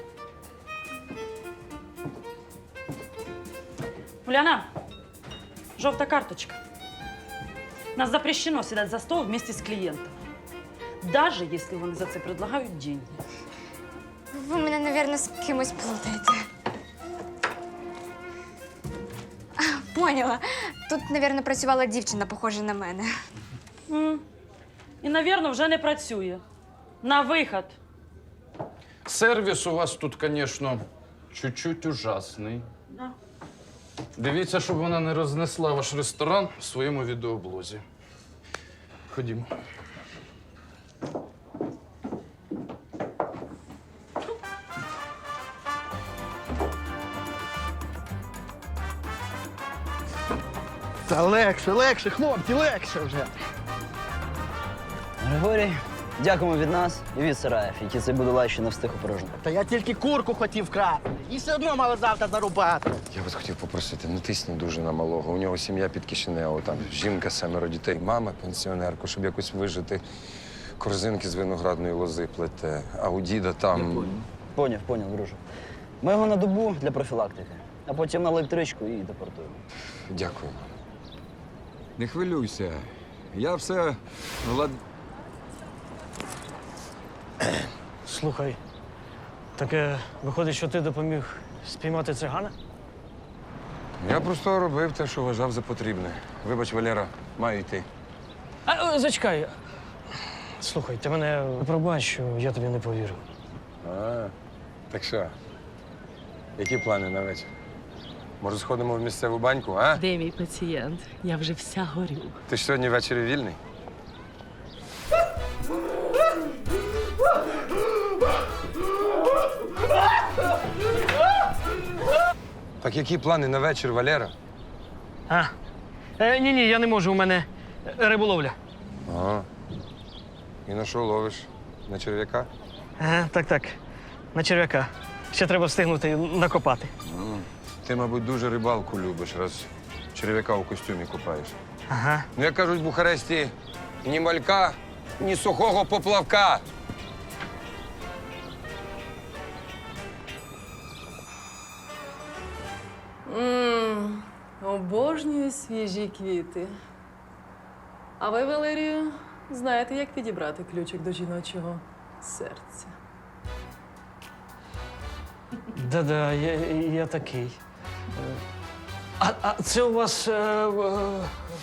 Уляна, жовта карточка. Нас запрещено сідати за стол вместе з клієнтом. Даже якщо вони за це предлагають деньги. Ви мене, мабуть, з кимось плутаєте. А, Поняла. Тут, мабуть, працювала дівчина, похожа на мене. І, напевно, вже не працює. На виход. Сервіс у вас тут, звісно, чуть-чуть ужасний. Да. Дивіться, щоб вона не рознесла ваш ресторан в своєму відеоблозі. Ходімо. Та легше, легше, хлопці, легше вже. Григорій, дякуємо від нас і від сараїв, які це будулай не встиг опорожнити. Та я тільки курку хотів красти. І все одно мали завтра зарубати. Я вас хотів попросити, не тисні дуже на малого. У нього сім'я під Кишинево, там жінка, семеро дітей, мама пенсіонерка, щоб якось вижити. Корзинки з виноградної лози плете, а у діда там. Поняв, поняв, друже. Ми його на добу для профілактики, а потім на електричку і депортуємо. Дякую. Не хвилюйся. Я все влад. Слухай, таке виходить, що ти допоміг спіймати цигана? Я просто робив те, що вважав за потрібне. Вибач, Валера, маю йти. А, о, зачекай. Слухай, ти мене пробач, що я тобі не повірив. А, так що? Які плани на вечір? Може, сходимо в місцеву баньку, а? Де мій пацієнт? Я вже вся горю. Ти ж сьогодні ввечері вільний? Так які плани на вечір, Валера? А? Е, ні, ні, я не можу, у мене риболовля. Ага. І на що ловиш? На черв'яка? Ага, так, так. На черв'яка. Ще треба встигнути накопати. М. Ти, мабуть, дуже рибалку любиш, раз черв'яка у костюмі купаєш. Ага. Ну, як кажуть в Бухаресті, ні малька, ні сухого поплавка. Ммм, обожнюю свіжі квіти. А ви, Валерію, знаєте, як підібрати ключик до жіночого серця. Да-да, я, я такий. А, а це у вас. Е, е,